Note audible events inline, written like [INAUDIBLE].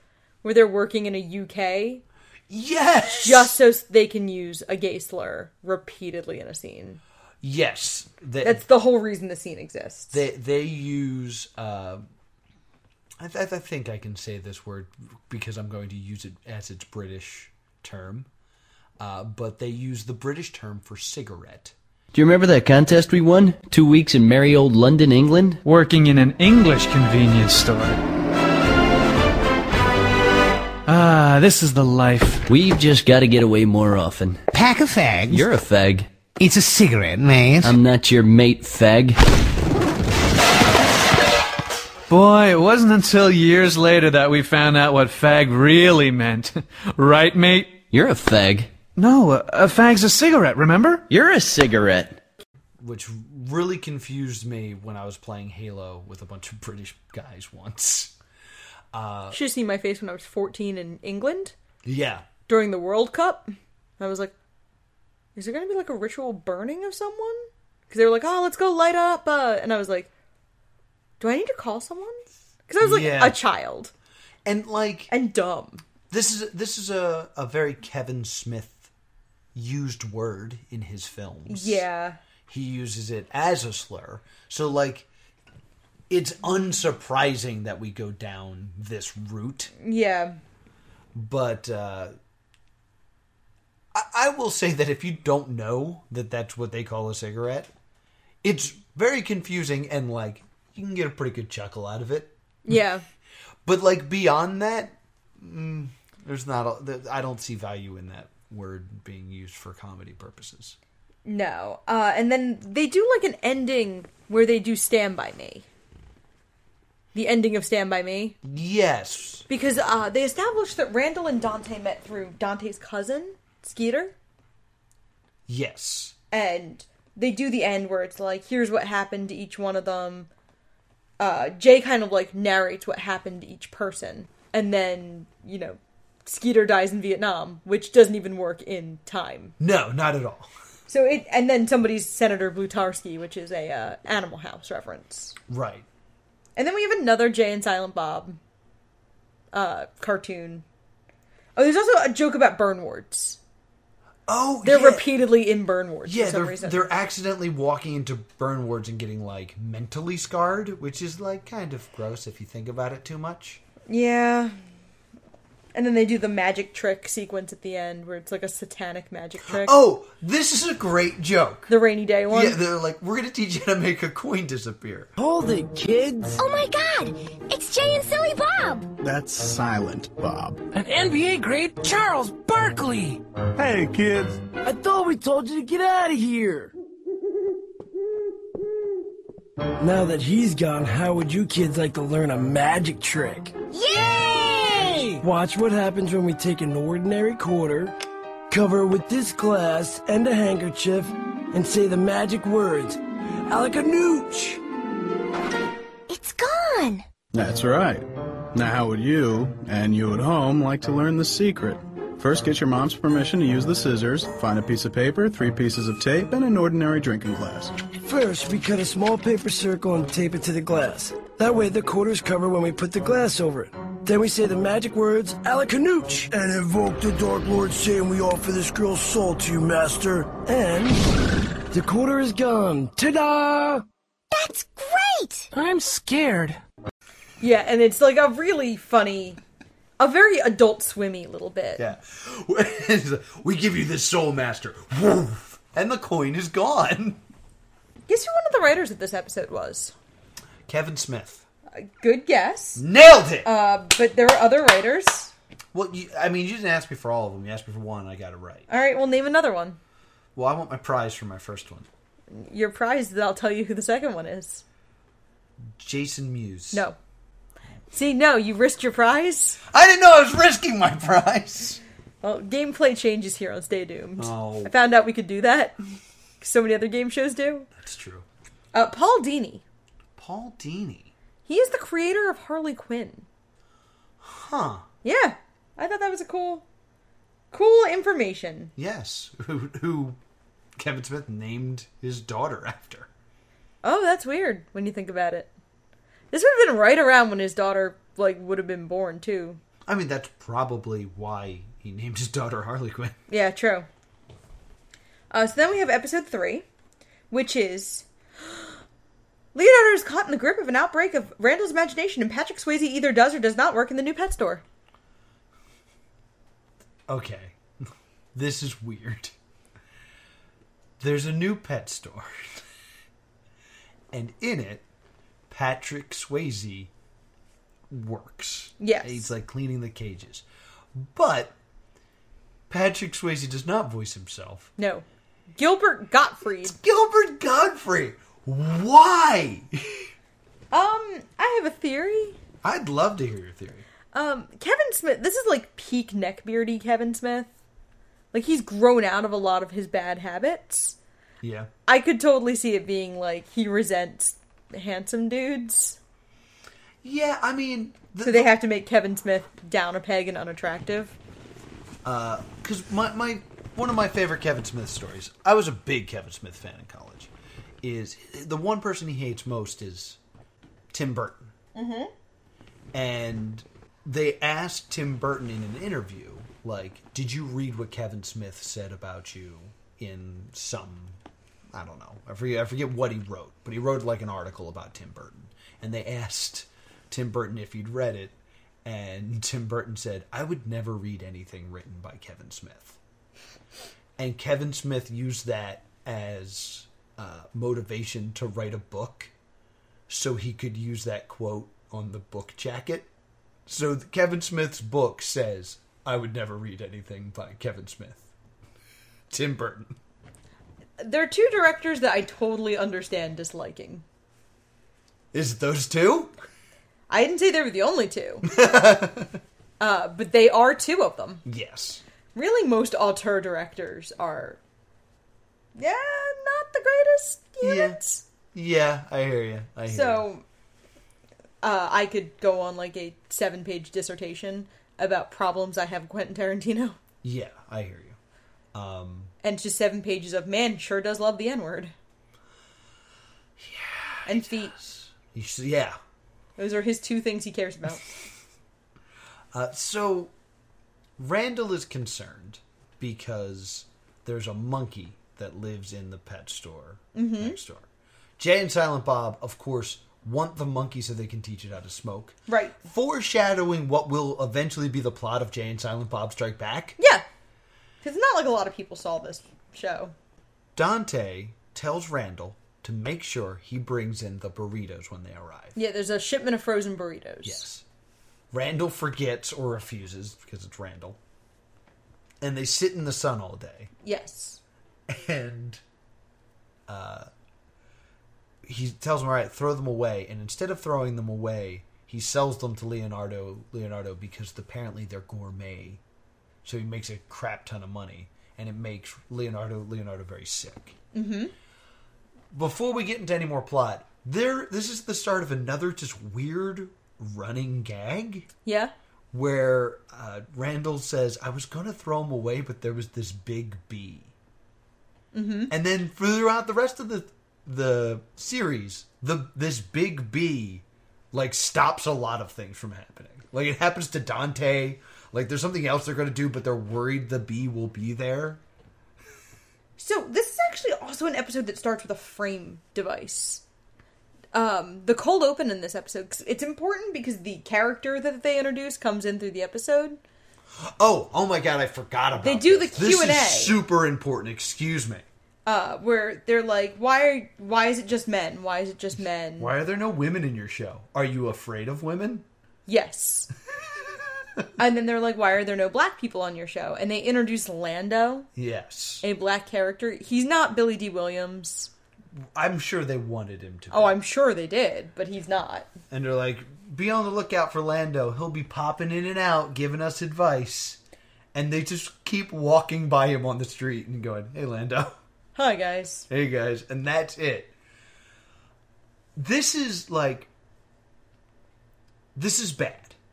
where they're working in a UK Yes, just so s- they can use a gay slur repeatedly in a scene. yes. They, That's the whole reason the scene exists. they they use. Uh, I, th- I think I can say this word because I'm going to use it as its British term, uh, but they use the British term for cigarette. Do you remember that contest we won? Two weeks in merry old London, England? Working in an English convenience store. Ah, this is the life. We've just got to get away more often. Pack of fags. You're a fag. it's a cigarette, mate. I'm not your mate, fag. Boy, it wasn't until years later that we found out what fag really meant. [LAUGHS] right, mate? You're a fag. No, a, a fag's a cigarette, remember? You're a cigarette. which really confused me when I was playing Halo with a bunch of British guys once. Should have seen my face when I was 14 in England Yeah. during the World Cup. I was like, is there gonna be like a ritual burning of someone? Because they were like, oh, let's go light up. Uh, and I was like, do I need to call someone? Because I was like Yeah. a child And like and dumb. this is this is a, a very Kevin Smith used word in his films. Yeah. He uses it as a slur. So like it's unsurprising that we go down this route. Yeah. but uh, I, I will say that if you don't know that that's what they call a cigarette, it's very confusing and like you can get a pretty good chuckle out of it. Yeah. [LAUGHS] But like beyond that, mm, there's not. A, th- I don't see value in that word being used for comedy purposes. No. Uh, and then they do like an ending where they do Stand By Me. The ending of Stand By Me. Yes, Because uh, they established that Randall and Dante met through Dante's cousin, Skeeter, Yes. and they do the end where it's like, here's what happened to each one of them. Uh, Jay kind of like narrates what happened to each person, and then you know, Skeeter dies in Vietnam, which doesn't even work in time. No, not at all. So it, and then somebody's Senator Blutarski, which is a uh, Animal House reference. Right. And then we have another Jay and Silent Bob uh, cartoon. Oh, there's also a joke about burn words. Oh, They're yeah. repeatedly in burn words Yeah, for some they're, reason. they're accidentally walking into burn words and getting like mentally scarred, which is like kind of gross if you think about it too much. Yeah. And then they do the magic trick sequence at the end where it's like a satanic [GASPS] magic trick. Oh, this is a great joke. The rainy day one. Oh. Yeah, they're like, we're gonna teach you how to make a coin disappear. Hold it, kids. Oh my god! It's Jay and Silly Bob! That's silent, Bob. An NBA great Charles Barkley. Hey, kids. I thought we told you to get out of here. Now that he's gone, how would you kids like to learn a magic trick? Yay! Watch what happens when we take an ordinary quarter, cover it with this glass and a handkerchief, and say the magic words Alakanooch! It's gone! That's right. Now, how would you, and you at home, like to learn the secret? First, get your mom's permission to use the scissors, find a piece of paper, three pieces of tape, and an ordinary drinking glass. First, we cut a small paper circle and tape it to the glass. That way, the quarter's cover when we put the glass over it. Then we say the magic words, Alakanooch! And invoke the Dark Lord, saying, We offer this girl's soul to you, Master. And the quarter is gone. Ta da! That's great! I'm scared. Yeah, and it's like a really funny, a very adult swimmy little bit. Yeah, [LAUGHS] we give you this soul master, [LAUGHS] and the coin is gone. [LAUGHS] Guess who one of the writers of this episode was? Kevin Smith Good guess. nailed it. Uh, but there were other writers. well, you, I mean, you didn't ask me for all of them. You asked me for one. I got it right. All right, well, name another one. Well, I want my prize for my first one. Your prize is that I'll tell you who the second one is. Jason Mewes. No. See, no, you risked your prize. I didn't know I was risking my [LAUGHS] prize. Well, gameplay changes here on Stay Doomed. Oh. I found out we could do that. [LAUGHS] So many other game shows do. That's true. Uh, Paul Dini. Paul Dini. He is the creator of Harley Quinn. Huh. Yeah, I thought that was a cool, cool information. Yes. Who, who Kevin Smith named his daughter after. Oh, that's weird when you think about it. This would have been right around when his daughter like would have been born too. I mean, that's probably why he named his daughter Harley Quinn. Yeah, true. Uh, so then we have episode three, which is [GASPS] Leonardo is caught in the grip of an outbreak of Randall's imagination, and Patrick Swayze either does or does not work in the new pet store. Okay. This is weird. There's a new pet store. And in it, Patrick Swayze works. Yes. He's like cleaning the cages. But Patrick Swayze does not voice himself. No, Gilbert Gottfried. Gilbert Godfrey. Why? Um, I have a theory. I'd love to hear your theory. Um, Kevin Smith. This is like peak neckbeardy Kevin Smith. Like he's grown out of a lot of his bad habits. Yeah. I could totally see it being like he resents handsome dudes, Yeah, I mean, so they have to make Kevin Smith down a peg and unattractive. because my, my one of my favorite Kevin Smith stories. I was a big Kevin Smith fan in college. Is the one person he hates most is Tim Burton. Mm-hmm. And they asked Tim Burton in an interview, like, "Did you read what Kevin Smith said about you in some?" I don't know. I forget. I forget what he wrote, but he wrote like an article about Tim Burton, and they asked Tim Burton if he'd read it, and [LAUGHS] Tim Burton said, I would never read anything written by Kevin Smith. And Kevin Smith used that as uh, motivation to write a book so he could use that quote on the book jacket. So th- Kevin Smith's book says, I would never read anything by Kevin Smith. [LAUGHS] Tim Burton. There are two directors that I totally understand disliking. Is it those two? I didn't say they were the only two, uh, but they are two of them. Yes. really most auteur directors are yeah, not the greatest units. Yeah, I hear you. I hear you. So uh, I could go on like a seven page dissertation about problems I have with Quentin Tarantino. [LAUGHS] Yeah, I hear you. Um, And just seven pages of man sure does love the N word. Yeah. And feet. you should- yeah. Those are his two things he cares [LAUGHS] about. Uh, so Randall is concerned because there's a monkey that lives in the pet store Mhm. next door. Jay and Silent Bob, of course, want the monkey so they can teach it how to smoke. Right. Foreshadowing what will eventually be the plot of Jay and Silent Bob Strike Back. Yeah. Because not like a lot of people saw this show. Dante tells Randall to make sure he brings in the burritos when they arrive. Yeah, there's a shipment of frozen burritos. Yes. Randall forgets or refuses because it's Randall. And they sit in the sun all day. Yes. and uh, he tells him, "All right, throw them away." And instead of throwing them away, he sells them to Leonardo. Leonardo because apparently they're gourmet, so he makes a crap ton of money, and it makes Leonardo Leonardo very sick. Mm-hmm. Before we get into any more plot, there this is the start of another just weird running gag Yeah. where uh, Randall says, "I was going to throw them away, but there was this big bee." Mm-hmm. And then throughout the rest of the the series, the this big B like stops a lot of things from happening. Like it happens to Dante. Like there's something else they're gonna do, but they're worried the bee will be there. So this is actually also an episode that starts with a frame device. Um, the cold open in this episode it's important because the character that they introduce comes in through the episode. Oh, oh my god, I forgot about They do this. the This Q&A. is super important. Excuse me. Uh, where they're like, why are why is it just men? Why is it just men? Why are there no women in your show? Are you afraid of women? Yes. and then they're like, why are there no black people on your show? And they introduce Lando, Yes. a black character. He's not Billy D. Williams. I'm sure they wanted him to. Oh, I'm sure they did, but he's not. And they're like, be on the lookout for Lando. He'll be popping in and out, giving us advice. And they just keep walking by him on the street and going, hey, Lando. [LAUGHS] Hi, guys. Hey, guys. And that's it. This is like, this is bad.